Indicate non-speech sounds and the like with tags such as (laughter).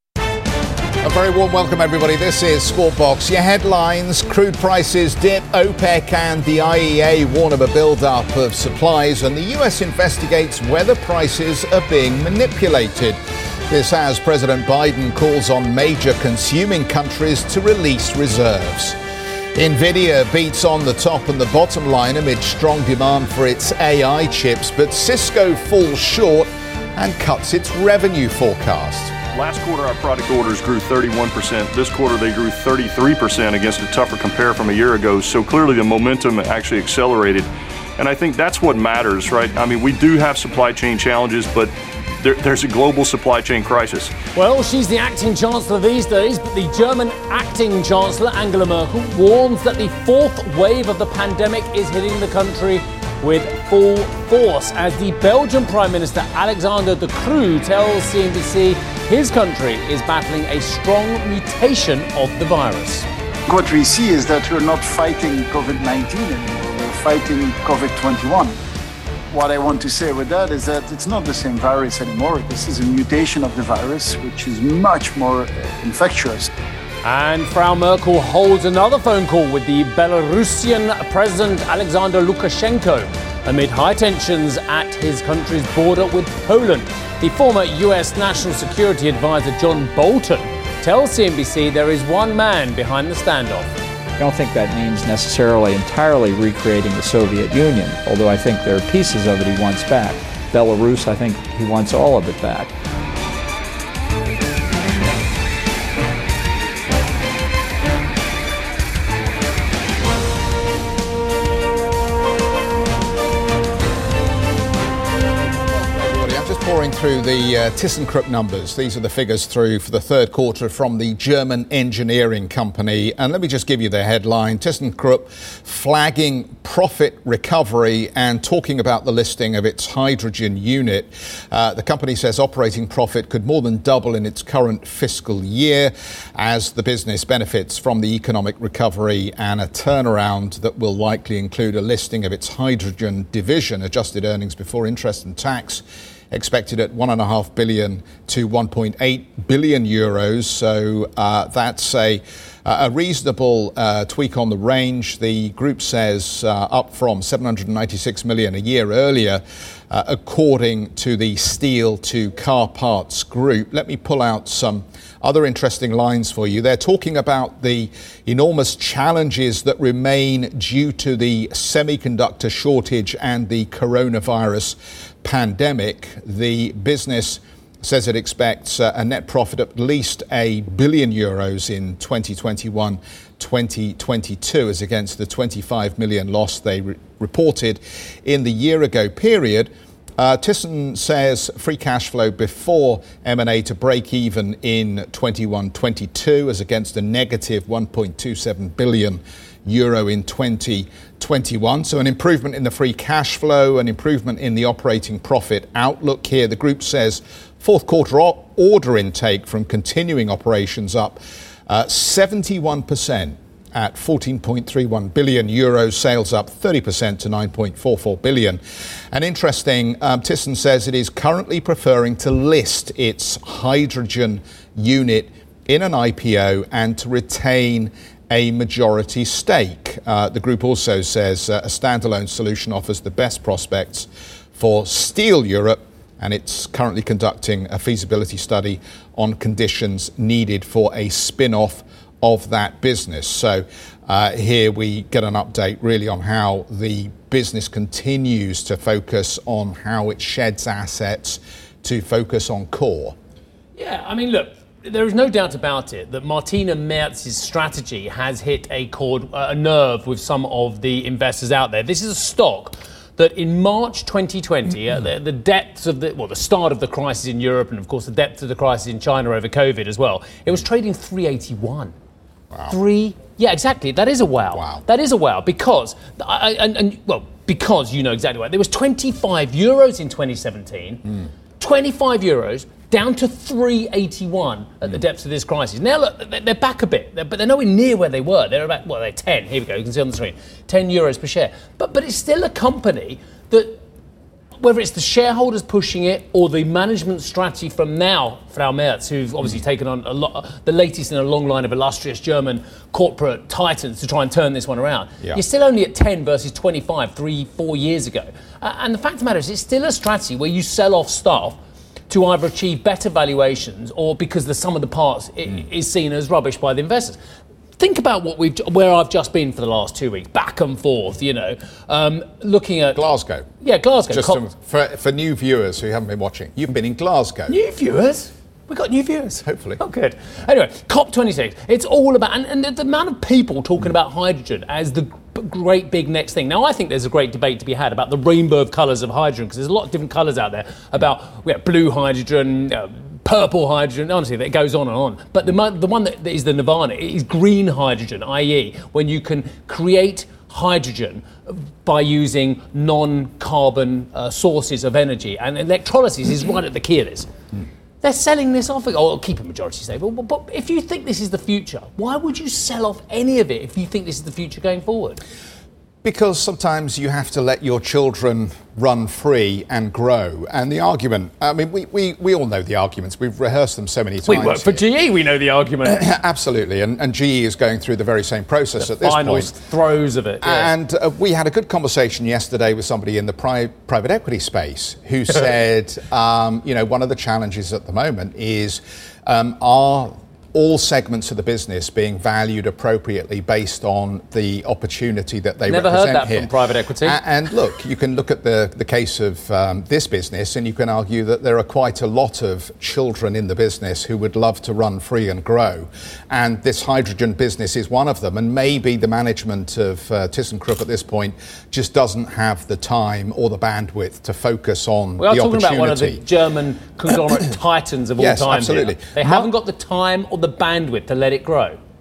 A very warm welcome, everybody. This is Squawk Box. Your headlines crude prices dip, OPEC and the IEA warn of a build-up of supplies, and the US investigates whether prices are being manipulated. This as President Biden calls on major consuming countries to release reserves. Nvidia beats on the top and the bottom line amid strong demand for its AI chips, but Cisco falls short and cuts its revenue forecast. Last quarter, our product orders grew 31%. This quarter, they grew 33% against a tougher compare from a year ago. So clearly, the momentum actually accelerated. And I think that's what matters, right? I mean, we do have supply chain challenges, but there, there's a global supply chain crisis. Well, she's the acting chancellor these days, but the German acting chancellor, Angela Merkel, warns that the fourth wave of the pandemic is hitting the country with full force as the Belgian Prime Minister Alexander De Croo tells CNBC his country is battling a strong mutation of the virus. What we see is that we're not fighting COVID 19 anymore, we're fighting COVID 21 what I want to say with that is that it's not the same virus anymore. This is a mutation of the virus, which is much more infectious. And Frau Merkel holds another phone call with the Belarusian President Alexander Lukashenko amid high tensions at his country's border with Poland. The former US National Security Advisor John Bolton tells CNBC there is one man behind the standoff. I don't think that means necessarily entirely recreating the Soviet Union, although I think there are pieces of it he wants back. Belarus, I think he wants all of it back. Through the uh, ThyssenKrupp numbers. These are the figures through for the third quarter from the German engineering company. And let me just give you the headline ThyssenKrupp flagging profit recovery and talking about the listing of its hydrogen unit. Uh, the company says operating profit could more than double in its current fiscal year as the business benefits from the economic recovery and a turnaround that will likely include a listing of its hydrogen division, adjusted earnings before interest and tax expected at 1.5 billion to 1.8 billion euros. So uh, that's a, a reasonable uh, tweak on the range. The group says uh, up from 796 million a year earlier, uh, according to the Steel to Car Parts Group. Let me pull out some other interesting lines for you. They're talking about the enormous challenges that remain due to the semiconductor shortage and the coronavirus pandemic, the business says it expects uh, a net profit of at least a billion euros in 2021 2022 as against the 25 million loss they re- reported in the year ago period. Uh, says free cash flow before M&A to break even in 21-22 as against a negative 1.27 billion euro in 2021. So, an improvement in the free cash flow, an improvement in the operating profit outlook here. The group says fourth quarter order intake from continuing operations up uh, 71% at 14.31 billion euros, sales up 30% to 9.44 billion. And interesting, um, says it is currently preferring to list its hydrogen unit in an IPO and to retain a majority stake. Uh, the group also says uh, a standalone solution offers the best prospects for Steel Europe, and it's currently conducting a feasibility study on conditions needed for a spin off of that business. So uh, here we get an update really on how the business continues to focus on how it sheds assets to focus on core. Yeah, I mean, look, there is no doubt about it that Martina Merz's strategy has hit a chord, a nerve with some of the investors out there. This is a stock that in March 2020, uh, the, the, depths of the, well, the start of the crisis in Europe and of course the depths of the crisis in China over COVID as well, it was trading 381. Wow. Three, yeah, exactly. That is a wow. Wow. That is a wow because, I, and, and well, because you know exactly why. There was 25 euros in 2017. Mm. 25 euros down to 381 at the depths of this crisis. Now, look, they're back a bit, but they're nowhere near where they were. They're about, well, they're 10. Here we go, you can see on the screen 10 euros per share. But, but it's still a company that whether it's the shareholders pushing it or the management strategy from now, Frau Merz, who've obviously taken on a lot, the latest in a long line of illustrious German corporate titans to try and turn this one around. Yeah. You're still only at 10 versus 25, three, four years ago. Uh, and the fact of the matter is, it's still a strategy where you sell off staff to either achieve better valuations or because the sum of the parts mm. is seen as rubbish by the investors think about what we've where I've just been for the last two weeks, back and forth. You know, um, looking at Glasgow. Yeah, Glasgow. Just Com- for, for new viewers who haven't been watching, you've been in Glasgow. New viewers. We got new viewers. Hopefully. Oh, good. Anyway, COP26. It's all about, and, and the amount of people talking about hydrogen as the great big next thing. Now, I think there's a great debate to be had about the rainbow of colours of hydrogen because there's a lot of different colours out there about yeah, blue hydrogen, uh, purple hydrogen. Honestly, it goes on and on. But the, the one that is the nirvana is green hydrogen, i.e., when you can create hydrogen by using non-carbon uh, sources of energy, and electrolysis is right at the key of this. Mm. They're selling this off. Oh, keep a majority stake. But, but if you think this is the future, why would you sell off any of it if you think this is the future going forward? Because sometimes you have to let your children run free and grow. And the argument, I mean, we, we, we all know the arguments. We've rehearsed them so many times. We work for GE, we know the argument. (coughs) Absolutely. And, and, GE is going through the very same process the at this final point. throes of it. Yeah. And uh, we had a good conversation yesterday with somebody in the pri- private equity space who (laughs) said, um, you know, one of the challenges at the moment is um, are all segments of the business being valued appropriately based on the opportunity that they Never represent heard that here. from private equity. A- and look, you can look at the, the case of um, this business and you can argue that there are quite a lot of children in the business who would love to run free and grow. And this hydrogen business is one of them. And maybe the management of uh, ThyssenKrupp at this point just doesn't have the time or the bandwidth to focus on the. we are the talking about one of the German conglomerate (coughs) titans of all yes, time. Absolutely. Here. They haven't got the time or the bandwidth to let it grow?